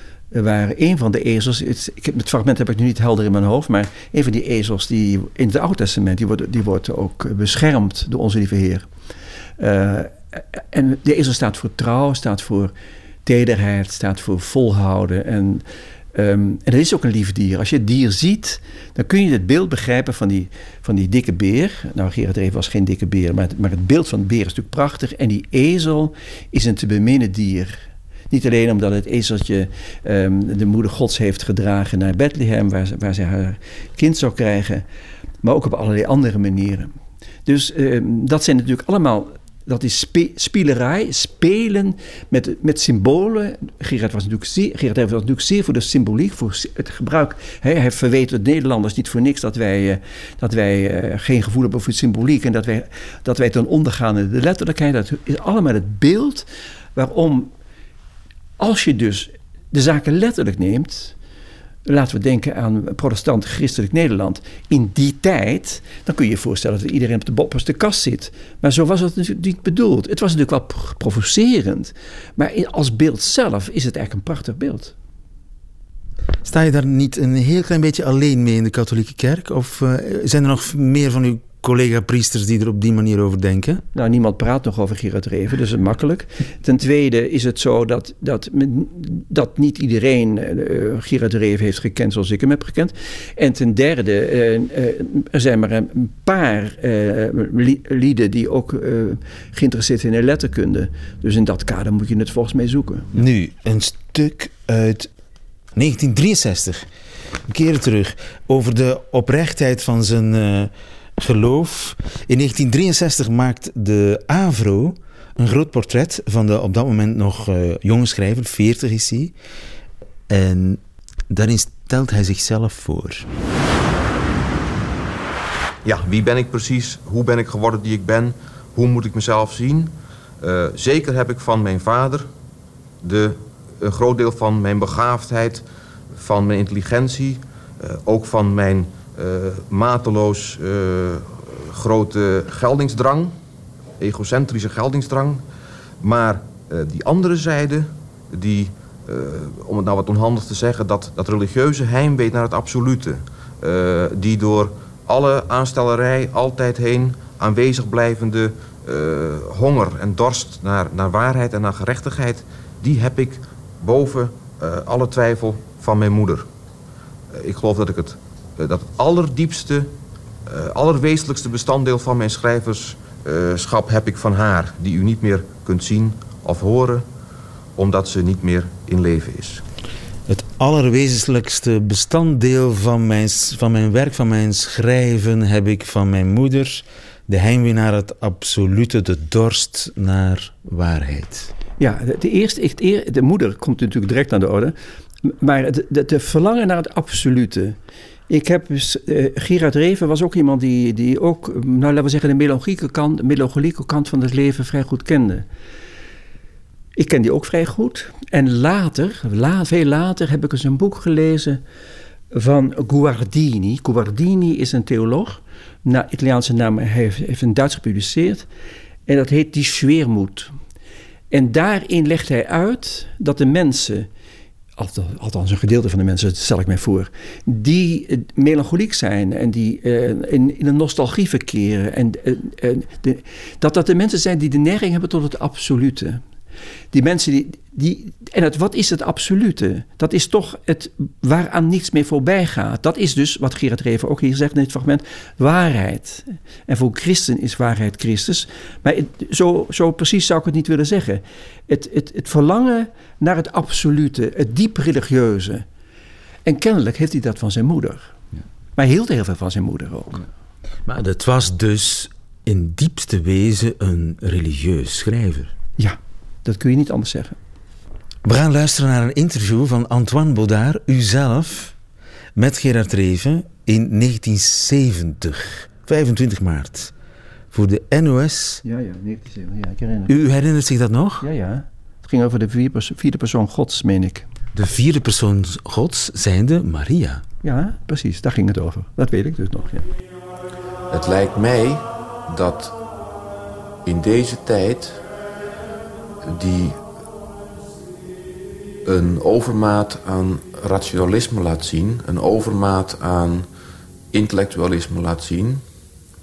Waar een van de ezels, het, ik heb, fragment heb ik nu niet helder in mijn hoofd, maar een van die ezels die in het Oude Testament, die wordt, die wordt ook beschermd door onze lieve Heer. Uh, en de ezel staat voor trouw, staat voor tederheid, staat voor volhouden. En, um, dat is ook een lief dier. Als je het dier ziet, dan kun je het beeld begrijpen van die, van die dikke beer. Nou, Gerard Reven was geen dikke beer, maar het, maar het beeld van de beer is natuurlijk prachtig. En die ezel is een te beminnen dier. Niet alleen omdat het ezeltje um, de moeder gods heeft gedragen naar Bethlehem, waar ze, waar ze haar kind zou krijgen, maar ook op allerlei andere manieren. Dus um, dat zijn natuurlijk allemaal dat is spielerij, spelen met, met symbolen. Gerard was, natuurlijk zeer, Gerard was natuurlijk zeer voor de symboliek, voor het gebruik. hij verweet de Nederlanders niet voor niks dat wij, uh, dat wij uh, geen gevoel hebben voor symboliek en dat wij, dat wij ten ondergaan in de letterlijkheid. Dat is allemaal het beeld waarom, als je dus de zaken letterlijk neemt, laten we denken aan protestant christelijk Nederland. In die tijd, dan kun je je voorstellen dat iedereen op de bopperste kast zit. Maar zo was het natuurlijk niet bedoeld. Het was natuurlijk wel provocerend. Maar als beeld zelf is het eigenlijk een prachtig beeld. Sta je daar niet een heel klein beetje alleen mee in de katholieke kerk? Of uh, zijn er nog meer van uw collega-priesters die er op die manier over denken? Nou, niemand praat nog over Gerard Reven, dus het is makkelijk. Ten tweede is het zo dat, dat, dat niet iedereen uh, Gerard Reven heeft gekend zoals ik hem heb gekend. En ten derde, uh, uh, er zijn maar een paar lieden die ook geïnteresseerd zijn in letterkunde. Dus in dat kader moet je het volgens mij zoeken. Nu, een stuk uit 1963. Een keer terug over de oprechtheid van zijn geloof. In 1963 maakt de AVRO een groot portret van de op dat moment nog uh, jonge schrijver, 40 is hij. En daarin stelt hij zichzelf voor. Ja, wie ben ik precies? Hoe ben ik geworden die ik ben? Hoe moet ik mezelf zien? Uh, zeker heb ik van mijn vader de, een groot deel van mijn begaafdheid, van mijn intelligentie, uh, ook van mijn mateloos uh, grote geldingsdrang, egocentrische geldingsdrang. Maar uh, die andere zijde, die, om het nou wat onhandig te zeggen, dat, dat religieuze heimwee naar het absolute, die door alle aanstellerij altijd heen aanwezig blijvende honger en dorst naar, naar waarheid en naar gerechtigheid, die heb ik boven alle twijfel van mijn moeder. ik geloof dat ik het eh, dat het allerdiepste, uh, allerwezenlijkste bestanddeel van mijn schrijverschap heb ik van haar. Die u niet meer kunt zien of horen, omdat ze niet meer in leven is. Het allerwezenlijkste bestanddeel van mijn, van mijn werk, van mijn schrijven, heb ik van mijn moeder. De heimwee naar het absolute, de dorst naar waarheid. Ja, de, eerste, de moeder komt natuurlijk direct aan de orde. Maar het de verlangen naar het absolute ik heb, uh, Gerard Reven was ook iemand die, die ook, nou laten we zeggen, de melancholieke kant, melancholieke kant van het leven vrij goed kende. Ik ken die ook vrij goed. En later, veel later, heb ik eens een boek gelezen van Guardini. Guardini is een theoloog. Na Italiaanse naam hij heeft, heeft in Duits gepubliceerd. En dat heet Die Schwermoed. En daarin legt hij uit dat de mensen althans een gedeelte van de mensen, stel ik mij voor, die eh, melancholiek zijn en die uh, in, in een nostalgie verkeren. En, dat dat de mensen zijn die de neiging hebben tot het absolute. Die mensen die. die en het, wat is het absolute? Dat is toch het waaraan niets meer voorbij gaat. Dat is dus, wat Gerard Reven ook hier zegt in dit fragment, waarheid. En voor christen is waarheid Christus. Maar zo, zo precies zou ik het niet willen zeggen. Het, het, het verlangen naar het absolute, het diep religieuze. En kennelijk heeft hij dat van zijn moeder. Maar hij hield heel veel van zijn moeder ook. Maar dat was dus in diepste wezen een religieus schrijver. Ja, dat kun je niet anders zeggen. We gaan luisteren naar een interview van Antoine Baudard, uzelf, met Gerard Reven in 1970, 25 maart. Voor de NOS. Ja, ja, 1970, ja, ik herinner U herinnert zich dat nog? Ja, ja. Het ging over de vierde persoon Gods, meen ik. De vierde persoon Gods zijnde Maria. Ja, precies, daar ging het over. Dat weet ik dus nog, ja. Het lijkt mij dat in deze tijd die een overmaat aan rationalisme laat zien, een overmaat aan intellectualisme laat zien.